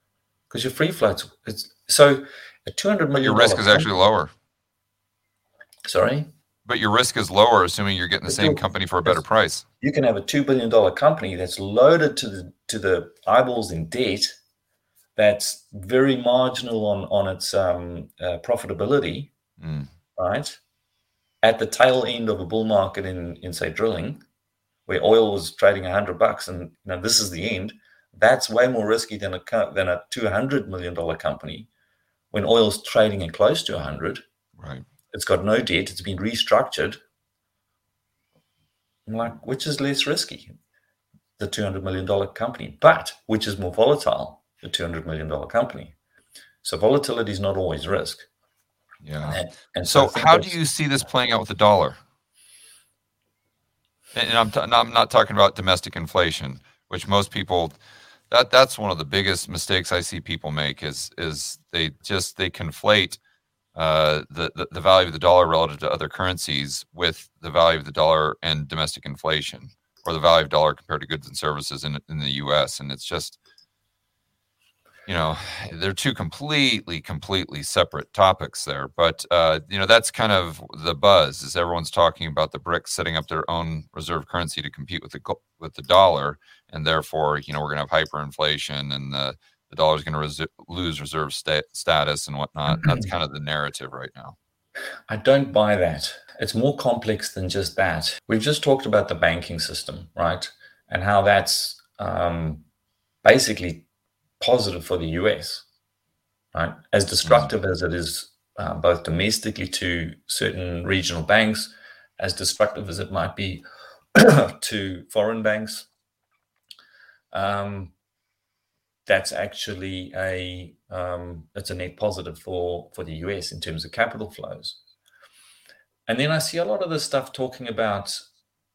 because your free floats. It's, so a $200 million. Your risk is actually lower. Sorry? But your risk is lower, assuming you're getting the same company for a better price. You can have a $2 billion company that's loaded to the, to the eyeballs in debt, that's very marginal on, on its um, uh, profitability. Mm right? At the tail end of a bull market in, in say drilling, where oil was trading hundred bucks, and you know, this is the end. That's way more risky than a than a two hundred million dollar company when oil's trading at close to hundred. Right. It's got no debt. It's been restructured. I'm like, which is less risky? The two hundred million dollar company, but which is more volatile? The two hundred million dollar company. So volatility is not always risk. Yeah. And, and so, so how do you see this playing out with the dollar? And I'm, t- I'm not talking about domestic inflation, which most people that that's one of the biggest mistakes I see people make is is they just they conflate uh, the, the, the value of the dollar relative to other currencies with the value of the dollar and domestic inflation, or the value of dollar compared to goods and services in in the U.S. And it's just you know they're two completely completely separate topics there but uh, you know that's kind of the buzz is everyone's talking about the BRICS setting up their own reserve currency to compete with the with the dollar and therefore you know we're going to have hyperinflation and the the dollar is going to res- lose reserve sta- status and whatnot. That's kind of the narrative right now. I don't buy that. It's more complex than just that. We've just talked about the banking system right? And how that's um, basically positive for the US, right? As destructive as it is uh, both domestically to certain regional banks, as destructive as it might be to foreign banks, um, that's actually a um, that's a net positive for for the US in terms of capital flows. And then I see a lot of this stuff talking about,